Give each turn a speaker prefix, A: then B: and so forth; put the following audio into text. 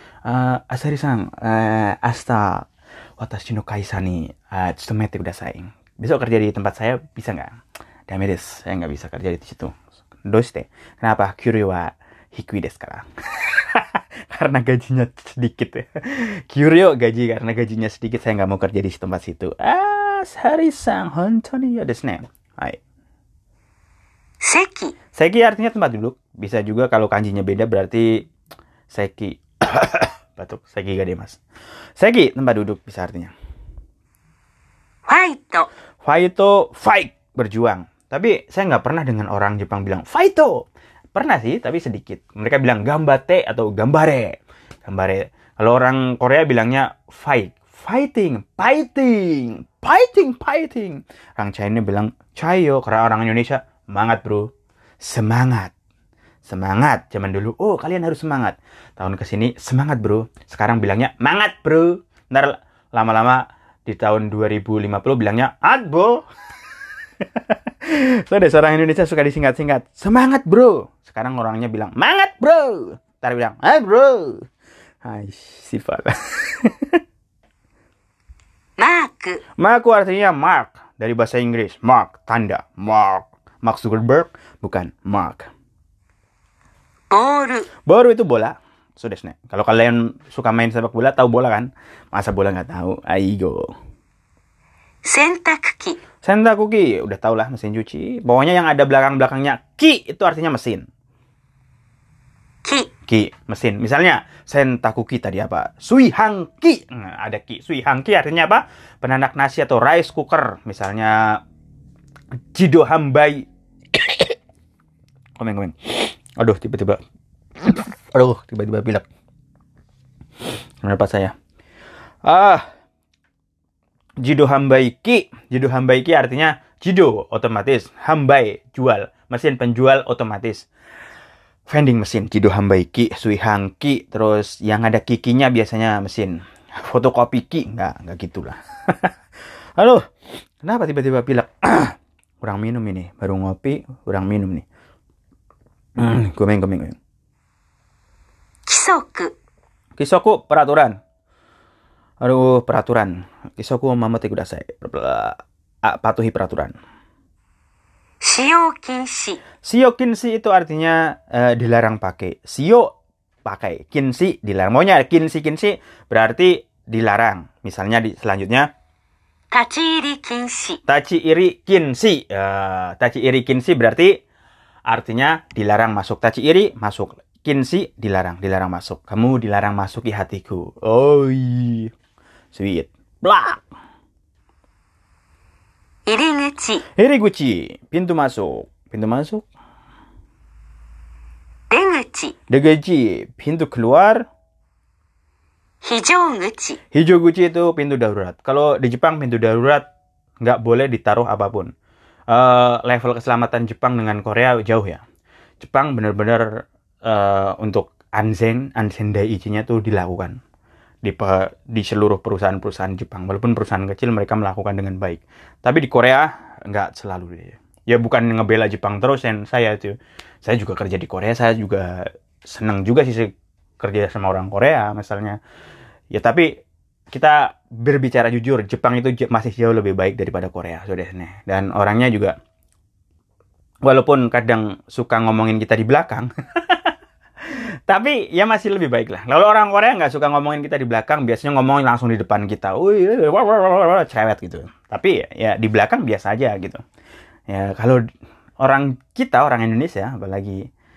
A: Eh, Asari-san, eh, asta watashi no kaisa ni eh, tsumete kudasai. Besok kerja di tempat saya bisa nggak? Dame des. Saya nggak bisa kerja di situ. Doste. Kenapa? Kyuryo wa hikui desu kara. karena gajinya sedikit ya. Kyuryo gaji karena gajinya sedikit saya nggak mau kerja di tempat situ. Ah, Sari-san, hontoni ya desu ne. Hai.
B: Seki.
A: Seki artinya tempat duduk. Bisa juga kalau kanjinya beda berarti Seki. Batuk. Seki deh mas. Seki tempat duduk bisa artinya.
B: Faito.
A: Faito fight berjuang. Tapi saya nggak pernah dengan orang Jepang bilang Faito. Pernah sih, tapi sedikit. Mereka bilang gambate atau gambare. Gambare. Kalau orang Korea bilangnya fight. Fighting, fighting, fighting, fighting. Orang China bilang cayo, karena orang Indonesia semangat bro. Semangat. Semangat. Zaman dulu, oh kalian harus semangat. Tahun ke sini semangat bro. Sekarang bilangnya mangat bro. Ntar lama-lama di tahun 2050 bilangnya adbo. so, ada seorang Indonesia suka disingkat-singkat. Semangat bro. Sekarang orangnya bilang, mangat bro. Ntar bilang, ah bro. Hai, sifat.
B: マーク。
A: Mark artinya mark. Dari bahasa Inggris. Mark, tanda. Mark. Mark Zuckerberg, bukan Mark.
B: Baru?
A: Baru itu bola. Sudah so, Kalau kalian suka main sepak bola, tahu bola kan? Masa bola nggak tahu? Aigo.
B: Sentakuki.
A: Sentakuki, udah tau lah mesin cuci. Pokoknya yang ada belakang-belakangnya ki itu artinya mesin.
B: Ki.
A: Ki, mesin. Misalnya, sentakuki tadi apa? Suihangki. Nah, ada ki. Suihangki artinya apa? Penanak nasi atau rice cooker. Misalnya, jido hambai komen, komen. Aduh, tiba-tiba. Aduh, tiba-tiba pilek. Kenapa saya? Ah, Jido hambai ki. Jido hambai ki artinya jido otomatis, hambai jual, mesin penjual otomatis. Vending mesin jido hambai ki, suihang ki, terus yang ada kikinya biasanya mesin. Fotokopi ki, enggak, enggak gitulah. Halo, kenapa tiba-tiba pilek? kurang minum ini, baru ngopi, kurang minum nih. Hmm, ごめんごめんごめん。
B: 規則。
A: Kisoku peraturan. Aduh, peraturan. Kisoku mamate kudasai. Ah, patuhi peraturan.
B: Sio kinsi.
A: Sio kinsi itu artinya uh, dilarang pakai. sio pakai. kinsi dilarang. Maunya kinsi kinsi berarti dilarang. Misalnya di selanjutnya
B: Tachi iri kinshi.
A: Tachi eh, iri kinsi Uh, tachi iri kinshi berarti Artinya dilarang masuk tajiri, masuk kinsi dilarang, dilarang masuk. Kamu dilarang masuk hatiku. Oh, sweet.
B: Blak. Iriguchi.
A: Iriguchi, pintu masuk. Pintu masuk.
B: Deguchi.
A: Deguchi, pintu keluar.
B: Hijoguchi.
A: Hijoguchi itu pintu darurat. Kalau di Jepang pintu darurat nggak boleh ditaruh apa pun. Eh, level keselamatan Jepang dengan Korea jauh ya. Jepang benar-benar eh, untuk anzen, anzen daiichi-nya tuh dilakukan di di seluruh perusahaan-perusahaan Jepang. Walaupun perusahaan kecil mereka melakukan dengan baik. Tapi di Korea nggak selalu deh. Ya bukan ngebela Jepang terus yang saya itu. Saya juga kerja di Korea, saya juga senang juga sih kerja sama orang Korea misalnya. Ya tapi kita berbicara jujur, Jepang itu masih jauh lebih baik daripada Korea, saudara. Dan orangnya juga walaupun kadang suka ngomongin kita di belakang, tapi ya masih lebih baik lah. Lalu orang Korea nggak suka ngomongin kita di belakang, biasanya ngomongin langsung di depan kita, wah, cerewet gitu. Tapi ya di belakang biasa aja gitu. Ya kalau orang kita orang Indonesia, apalagi